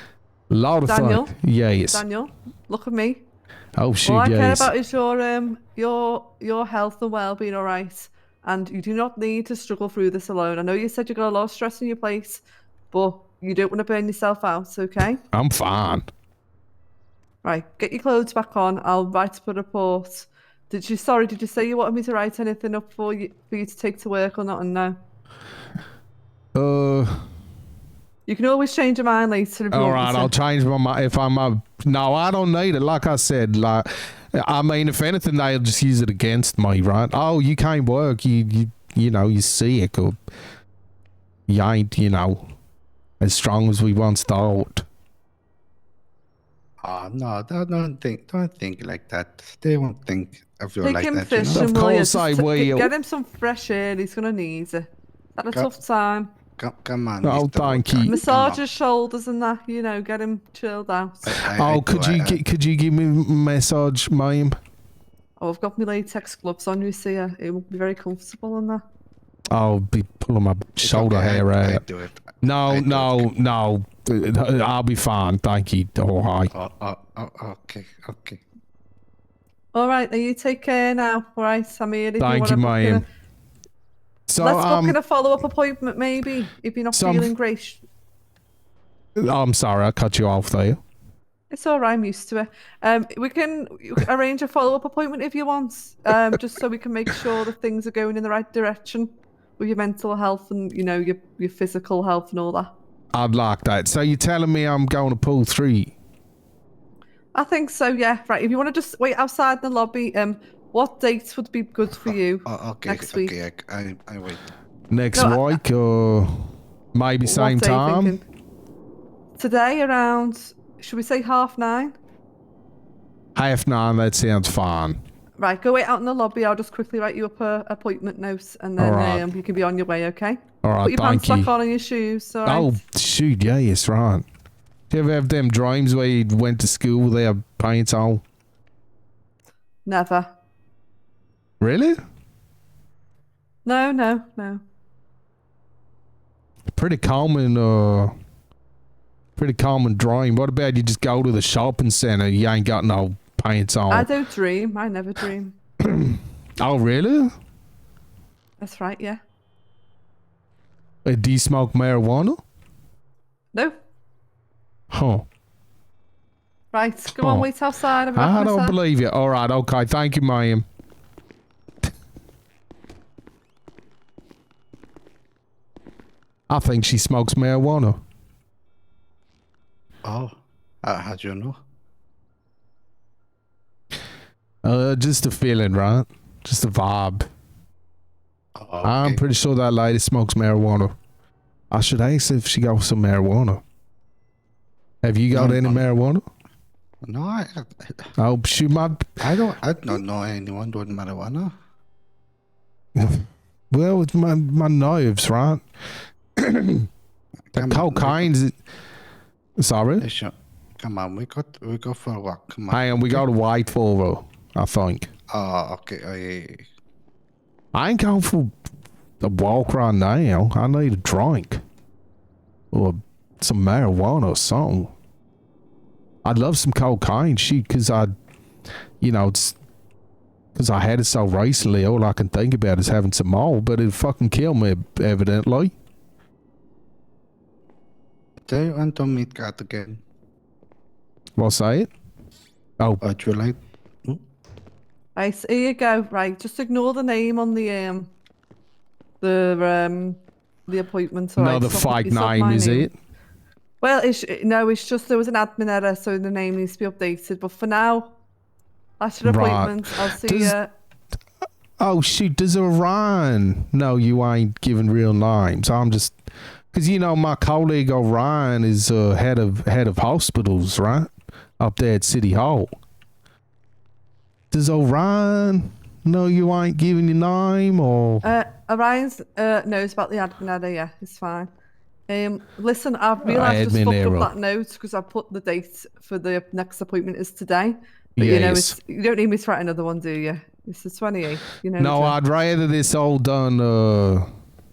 a lot of Daniel? fun. Yeah, yes. Daniel, look at me. Oh shoot, All I yeah, care yes. about is your um your your health and well being all right. And you do not need to struggle through this alone. I know you said you got a lot of stress in your place, but you don't want to burn yourself out, okay? I'm fine. Right, get your clothes back on. I'll write up a report. Did you sorry, did you say you wanted me to write anything up for you for you to take to work or not? And no. Uh, You can always change your mind later if you all want right, to. I'll change my mind if I'm up. No, I don't need it. Like I said, like I mean, if anything, they'll just use it against me, right? Oh, you can't work. You you you know you're sick or you ain't you know as strong as we once thought. Oh no, don't, don't think don't think like that. They won't think of you Take like him that. fishing, You know? Of will you? course Just I to- will. Get him some fresh air. He's gonna need it. Had a Go- tough time. Come, come on. Oh, Mr. thank Walker, you. come Massage on. his shoulders and that. You know, get him chilled out. I- I Oh, do, could you I- gi- could you give me a massage, ma'am? Oh, I've got my latex gloves on. You see, uh, it will be very comfortable in that. I'll be pulling my It's shoulder okay, I- hair I, out. do it. No, I do no, no. Uh, I'll be fine. Thank you. All right. Oh, oh, oh, okay, okay. All right, now you take care now. All right, I'm here. If Thank you, you, want to ma'am. So, Let's book um, in a follow-up appointment, maybe, if you're not Some- feeling great. I'm sorry, I cut you off there. It's all right. I'm used to it. Um, we can you can arrange a follow-up appointment if you want. Um, just so we can make sure that things are going in the right direction with your mental health and you know your your physical health and all that. I'd like that. So you're telling me I'm going to pull three? I think so. Yeah. Right. If you want to just wait outside the lobby, um, what dates would be good for you? Uh, Oh, okay, Next okay. week. I, I, I wait. next No, I- week or maybe same what day you time? thinking? Today around, should we say half nine? Half nine. That sounds fine. Right, go wait out in the lobby. I'll just quickly write you up a appointment note, and then Alright. um, you can be on your way. Okay. All right. Put your thank pants back you. on and your shoes. All right. Oh shoot! Yeah, yes, right. You ever have them dreams where you went to school with their pants on? Never. Really? No, no, no. Pretty common. Uh, pretty common dream. What about you just go to the shopping center? You ain't got no pants on. I don't dream. I never dream. oh really? That's right. Yeah. Uh, do you smoke marijuana? No. Huh. Right. Go on. Oh. Wait outside. I'll be back I in a don't sec. believe you. All right, okay. Thank you, ma'am. I think she smokes marijuana. Oh, uh, how do you know? Uh, just a feeling, right? Just a vibe. Oh, I'm okay. pretty sure that lady smokes marijuana. I should ask if she got some marijuana. Have you got No, any no. marijuana? No, I, Oh, she might. I don't, I don't know anyone doing marijuana. Well, it's my my nerves, right? The Come on, we- cocaine's. Sorry. we should- Come on, we got, we go for a walk. Come on. Hang on, we got to wait for her, I think. Oh, okay. Oh, yeah, yeah. I ain't going for a walk right now. I need a drink. Or some marijuana or something. I'd love some cocaine, shoot, because I, you know, it's. Because I had it so recently, all I can think about is having some more, but it'd fucking kill me, evidently. Do you want to meet God again? What's that? Oh, Or do you like? Hmm? Right, so here you go. Right, just ignore the name on the um, the um, the appointment. all right? another It's not- fake it's not name, my is name. it? Well, it's no, it's just there was an admin error, so the name needs to be updated. But for now, that's your Right. appointment. I'll see Does- you. Oh shoot, does it Orion? No, you ain't giving real names. I'm just because you know my colleague Orion is uh, head of head of hospitals, right? Up there at City Hall. Does Orion? No, you ain't giving your name or Uh, Orion's uh, knows about the admin error. Yeah, it's fine. Um, listen, I've realised I just Uh, admin fucked error. up that note because I put the date for the next appointment is today. But you know, Yes. it's, you don't need me to write another one, do you? It's the 28th. You know. the no. drill. I'd rather this all done. Uh,